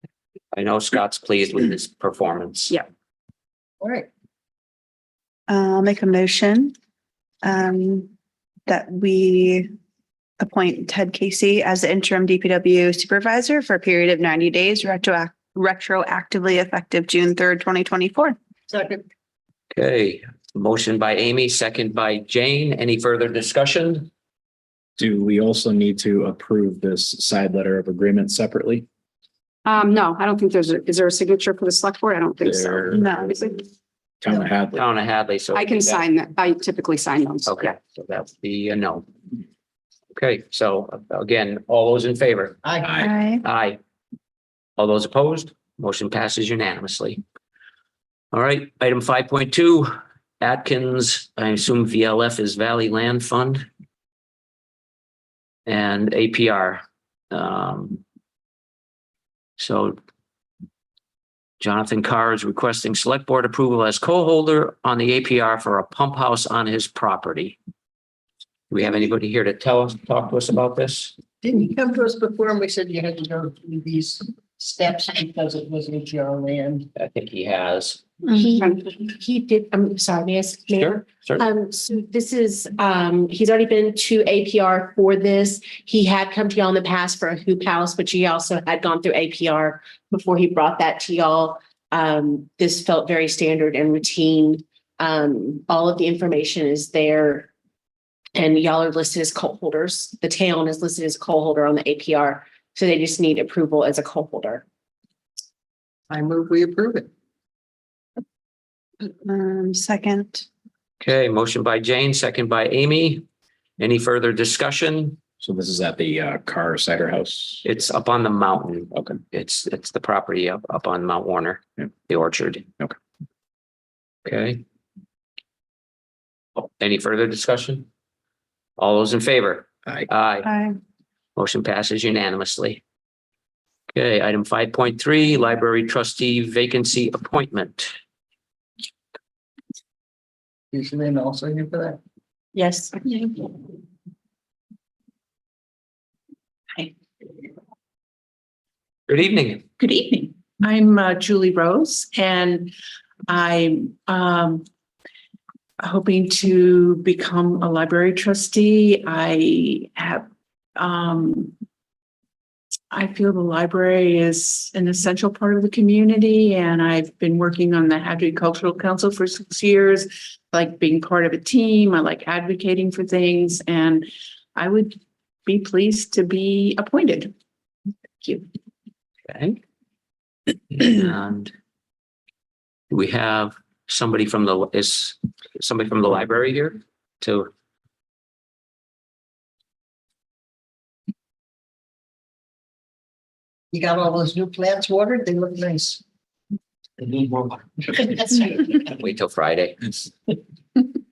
I know Scott's pleased with his performance. Yeah. All right. I'll make a motion um, that we appoint Ted Casey as the interim DPW supervisor for a period of ninety days retroact- retroactively effective June third, twenty twenty-four. Second. Okay, motion by Amy, second by Jane. Any further discussion? Do we also need to approve this side letter of agreement separately? Um, no, I don't think there's, a is there a signature for the select board? I don't think so. There- No. Town of Hadley. Donna Hadley, so. I can sign that. I typically sign those. Okay, so that would be a no. Okay, so again, all those in favor? Aye. Aye. Aye. All those opposed? Motion passes unanimously. All right, item five point two, Atkins, I assume VLF is Valley Land Fund. And APR. Um, So Jonathan Carr is requesting select board approval as co-holder on the APR for a pump house on his property. Do we have anybody here to tell us, talk to us about this? Didn't you come to us before and we said you had to go through these steps because it was AGR land? I think he has. He, he did, I'm sorry, may I? s- may Mm-hmm. I- Sure, sure. Um, so this is, um, he's already been to APR for this. He had come to y'all in the past for a hoop house, but he also had gone through APR before he brought that to y'all. Um, this felt very standard and routine. Um, all of the information is there. And y'all are listed as co-holders. The town is listed as co-holder on the APR, so they just need approval as a co-holder. I move we approve it. Um, second. Okay, motion by Jane, second by Amy. Any further discussion? So this is at the uh, Carr Cider House. It's up on the mountain. Okay. It's, it's the property up, up on Mount Warner, Yeah. the orchard. Okay. Okay. Oh, Any further discussion? All those in favor? Aye. Aye. Aye. Motion passes unanimously. Okay, item five point three, library trustee vacancy appointment. You should then also here for that. Yes. Good evening. Good evening. I'm uh, Julie Rose and I'm um, hoping to become a library trustee. I have um, I feel the library is an essential part of the community and I've been working on the Hadley Cultural Council for six years. Like being part of a team, I like advocating for things and I would be pleased to be appointed. Thank you. Okay. And do we have somebody from the, is somebody from the library here to? You got all those new plants watered? They look nice. They need more water. That's right. Wait till Friday.